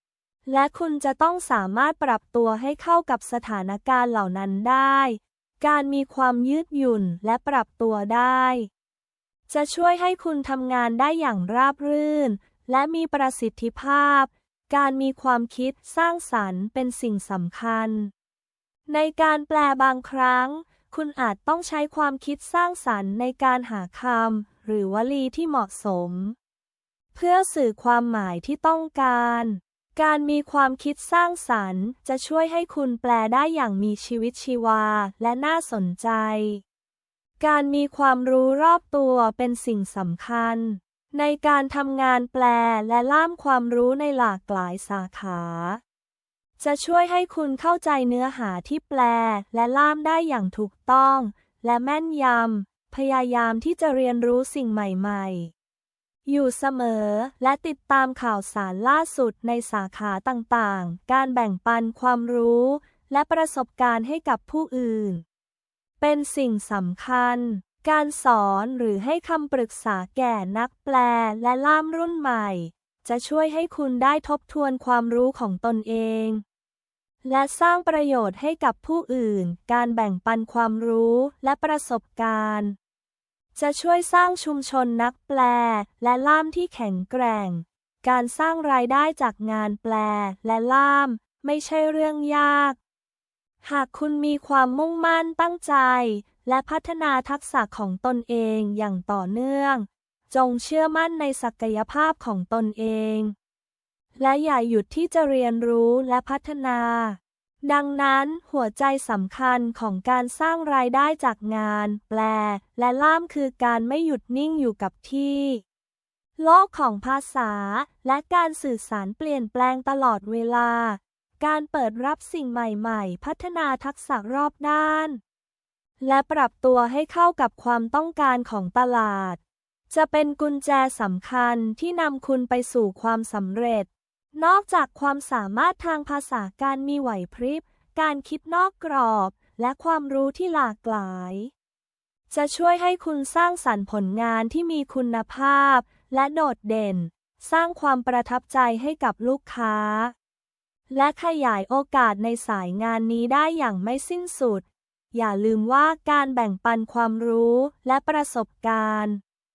และคุณจะต้องสามารถปรับตัวให้เข้ากับสถานการณ์เหล่านั้นได้ การมีความยืดหยุ่นและปรับตัวได้ จะช่วยให้คุณทำงานได้อย่างราบรื่น และมีประสิทธิภาพ การมีความคิดสร้างสรรค์เป็นสิ่งสำคัญ ในการแปลบางครั้ง คุณอาจต้องใช้ความคิดสร้างสรรค์ในการหาคำหรือวลีที่เหมาะสม เพื่อสื่อความหมายที่ต้องการ การมีความคิดสร้างสรรค์ จะช่วยให้คุณแปลได้อย่างมีชีวิตชีวาและน่าสนใจ การมีความรู้รอบตัวเป็นสิ่งสำคัญ ในการทำงานแปลและล่ามความรู้ในหลากหลายสาขา จะช่วยให้คุณเข้าใจเนื้อหาที่แปลและล่ามได้อย่างถูกต้อง และแม่นยำ พยายามที่จะเรียนรู้สิ่งใหม่ ๆ อยู่เสมอ และติดตามข่าวสารล่าสุดในสาขาต่างๆ การแบ่งปันความรู้ และประสบการณ์ให้กับผู้อื่น เป็นสิ่งสำคัญ การสอนหรือให้คำปรึกษาแก่นักแปลและล่ามรุ่นใหม่ จะช่วยให้คุณได้ทบทวนความรู้ของตนเอง และสร้างประโยชน์ให้กับผู้อื่น การแบ่งปันความรู้และประสบการณ์ จะช่วยสร้างชุมชนนักแปล และล่ามที่แข็งแกร่ง การสร้างรายได้จากงานแปลและล่าม ไม่ใช่เรื่องยาก หากคุณมีความมุ่งมั่นตั้งใจ และพัฒนาทักษะของตนเองอย่างต่อเนื่อง จงเชื่อมั่นในศักยภาพของตนเอง และอย่าหยุดที่จะเรียนรู้และพัฒนา ดังนั้นหัวใจสำคัญของการสร้างรายได้จากงาน แปล และล่ามคือการไม่หยุดนิ่งอยู่กับที่ โลกของภาษา และการสื่อสารเปลี่ยนแปลงตลอดเวลา การเปิดรับสิ่งใหม่ๆ พัฒนาทักษะรอบด้าน และปรับตัวให้เข้ากับความต้องการของตลาด จะเป็นกุญแจสำคัญที่นำคุณไปสู่ความสำเร็จ นอกจากความสามารถทางภาษาการมีไหวพริบ การคิดนอกกรอบ และความรู้ที่หลากหลาย จะช่วยให้คุณสร้างสรรค์ผลงานที่มีคุณภาพ และโดดเด่น สร้างความประทับใจให้กับลูกค้า และขยายโอกาสในสายงานนี้ได้อย่างไม่สิ้นสุด อย่าลืมว่าการแบ่งปันความรู้และประสบการณ์